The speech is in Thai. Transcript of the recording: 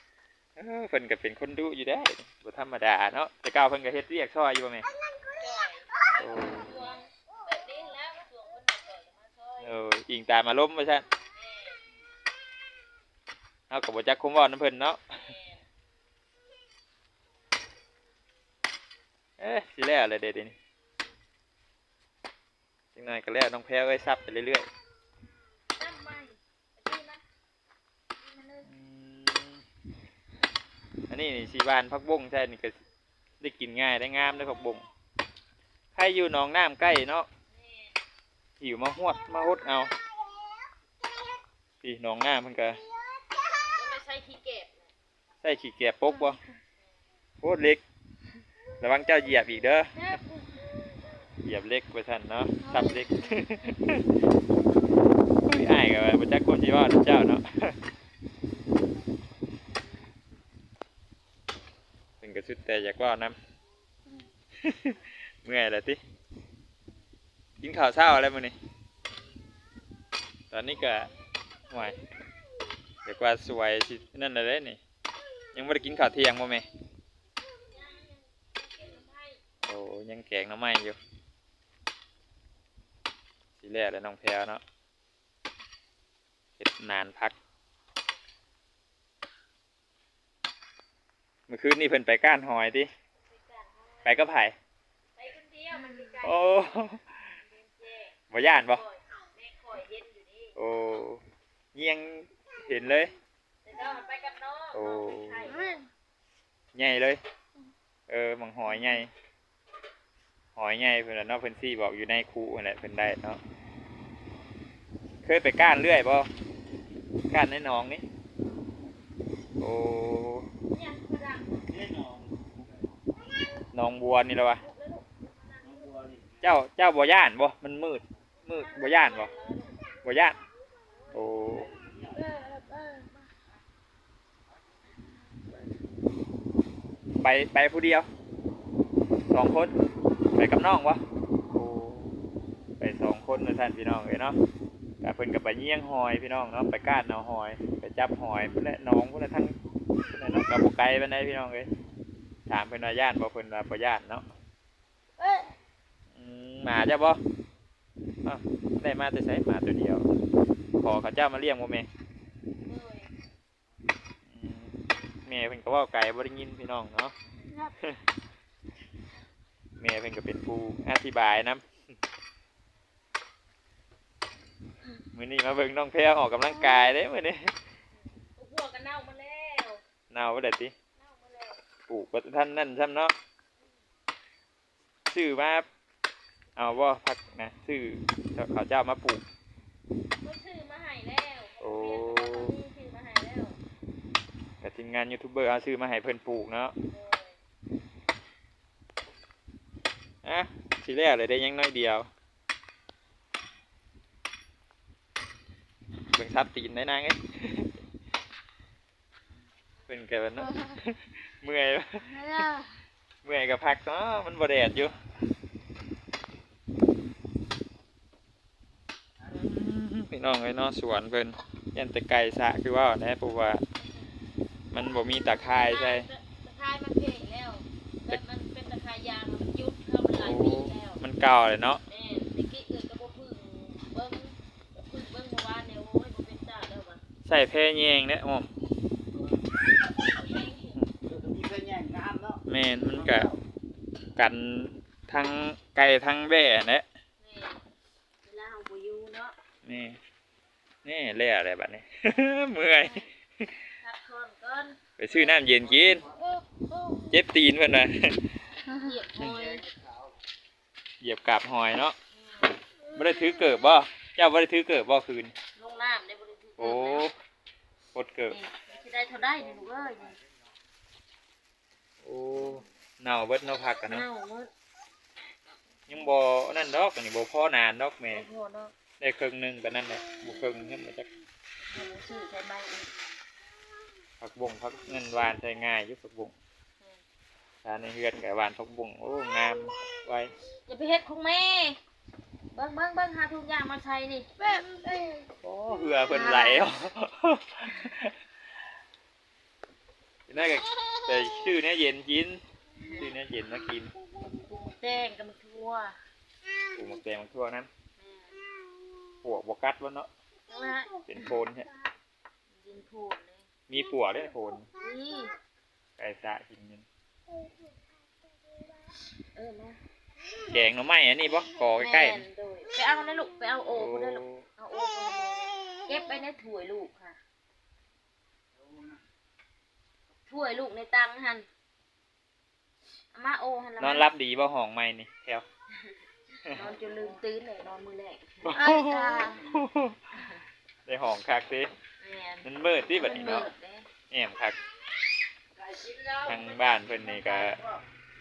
เออเพิ่นก็เป็นคนดุอยู่ได้บ่ธรรมดาเนาะแต่ก้าวเพิ่นก็เฮ็ดเรียกซอยอยู่บ่แม่จ่อยโอ้ดวงแบบนี้แล้วดวงคนจ่อยมาซอยเอออิงตามมาล้มว่าซั่นแม่เฮาก็บ่จักคุมเว้านำเพิ่นเนาะ แม่ เอ๊ะสิแล้วเลยเด็ดยวนี้จังหน่อยก็แล้วน้องแพ้วเอ้ยซับไปเรื่อยน้ำใหม่ไปดูนะดูมันเลยๆอืมอันนี้นี่สีบานพักบงใช่นี่ก็ได้กินง่ายได้งามได้พักบงใครอยู่หนองน้ำใกล้เนาะแม่หิวมาหวดมาหดเอาพี่หนองน้ำมันก็ต้องไปใช้ขี้เก็บนะใส่ขี้แกบปกบ่โคตรเล็ก ระวังเจ้าเหยียบอีกเด้อ เหยียบเล็กไปทันเนาะทับเล็กไม่อายกับบัจักคนที่ว่าเจ้าเนาะเป็นกระสุดแต่อยากว่าน้ำเมื่อยแล้วติกินข้าวเช้าอะไรมื้อนี้ตอนนี้ก็ห่วยเรียกว่าสวยสินั่นอะไรนี่ยังไม่ได้กินข้าวเที่ยงบ่แม่ โอ้ยังแกงหน้ำไม้อยู่สีแรกเลยน้องแพรวเนาะเฮ็ดนานพัก เมื่อคืนนี่เพิ่นไปก้านหอยติไปก็ไผ่ไปคนเดียวมันมีไกลโอ้เดินแจ้งบ่ย่านบ่คอยแม่คอยเห็นอยู่นี่โอ้เงียงเห็นเลยแต่เราไปกับน้องโอ้น้องเป็นไข่ใหญ่เลย เออหมังหอยใหญ่ หอยใหญ่เพิ่นน่ะเนาะเพิ่นซี่บอกอยู่ในคูนั่นแหละเพิ่นได้เนาะเคยไปก้านเรื่อยบ่ก้านในหนองนี่โอ้น้องหนองบัวนี่แหละวะลูกแล้ววนี่เจ้าเจ้าบ่ย่านบ่มันมืดมืดบ่ย่านบ่บ่ย่านโอ้ไปไปผู้เดียวสองคน ไปกับน้องวะโอ้ไปสองคนนะท่านพี่น้องเอ้ยเนาะกับเพิ่นกับไปเยี่ยงหอยพี่น้องเนาะไปก้านเอาหอย ไปจับหอยพุ่นแหละน้องพุ่นแหละทั้งพุ่นแหละเนาะกับบ่ไกลปานใดพี่น้องเอ้ยถามเพิ่นว่าย่านบ่เพิ่นว่าบ่ย่านเนาะเอออืมหมาจ้ะบ่อ้าวได้มาแต่ไสหมาตัวเดียว ขอเขาเจ้ามาเลี้ยงบ่แม่อืมแม่เพิ่นก็เว่าไก่บ่ได้ยินพี่น้องเนาะ แม่เพิ่นก็เป็นผู้อธิบายนํมื้อนี้มาเบิ่งน้องแพรออกกำลังกายเด้มื้อนี้หัวกันเน่ามาแล้วหนาวบ่ได้ติเน่ามาแล้วปลูกบ่ทันนั่นซ้ำเนาะซื้อมาเอาบ่พักนะซื้อเขาเจ้ามาปลูกมันชื่อมาให้แล้วโอ้มีชื่อมาให้แล้วกับทีมงานยูทูบเบอร์เอาซื้อมาให้เพิ่นปลูกเนาะ โดย อะ สิแรกเลยได้ยังน้อยเดียวเบิ่งทับตีนได้นางเอ้ยเพิ่นก็เนาะเมื่อยเมื่อยก็พักเนาะมันบ่แดดอยู่พี่น้องไอ้เนาะสวนเพิ่นยันแต่ไก่สะคือว่าแน่ปูว่า มันบ่มีตะไคร้ใช่ตะไคร้มันเก่งแล้วแต่มันเป็นตะไคร้ยางมันยุบเข้ามันหลายปีแล้วมัน เก่าเลยเนาะแม่ตะกี้เอื่นก็บ่พึ่งเบิ่งพึ่งเบิ่งเมื่อวานเนี่ยโอ้ยบ่เป็นตาแล้วว่ะใส่แพร่แยงเนี่ยอ๋อมเออมีเพื่อนแย่งงานเนาะแม่นมันก็กันทั้งไก่ทั้งแบ่แหละนี่เวลาเฮาบ่อยู่เนาะนี่นี่แล่อะไรบัดนี้ เมื่อยพักผ่อนก่อนไปซื้อน้ำเย็นกินโอ้โอ้เจ็บตีนเพิ่นน่ะเหยียบหอย เหยียบกาบหอยเนาะบ่ได้ถือเกิบบ่เจ้าบ่ได้ถือเกิบบ่คืน ลงน้ำได้บ่ได้ถือโอ้โคตรเกิดนี่สิได้เท่าได้นี่ลูกเอ้ยนี่โอ้เน่าเบิดเนาะผักกันเนาะเน่าหมดยังบ่นั่นดอกอันนี้บ่พอนานดอกแม่บ่พอเนาะได้ครึ่งหนึงปานนั้นแหละบ่ครึ่งเฮ็ดมาจากหมูซื้อใช้ไม้อีกผักบุ้งผักเงินหวานใช้ง่ายอยู่ผักบุ้ง ทานในเฮือนก็หวานผักบุ้งโอ้งามไว้อย่าไปเฮ็ดของแม่เบิ่งเบิ่งเบิ่งหาทุกอย่างมาใช้นี่แบบโอ้เหือเพิ่นไหลออกน่าก็แต่ชื่อเนี้ยเย็นกินชื่อเนี้ยเย็นมากินปรุงแตงกับมันทั่วปลูกหมกแดงมันทั่วนั้นปวกบกัดวะเนาะแม่นะเป็นโคนใช่ดินพูดเลยมีปัวด้วยโคนนี่ไก่สะกินมัน เออมาแกงหน่อไม้อันนี้บ่กอใกล้แม่นโดยไปเอานะลูกไปเอาๆโอกูได้ลูกเอาโอกูได้เก็บไปในถ้วยลูกค่ะถ้วยลูกในตังหันเอามาโอหันละนอนรับดีบ่ห้องไม้นี่แถวนอนจนลืมตื่นเลยนอนมือแรกอ้ายตาได้ห้องคักสิแม่นมันมืดดิบัดนี้เนาะมืดเด้แอมคัก ทางบ้านเพิ่นนี่ก็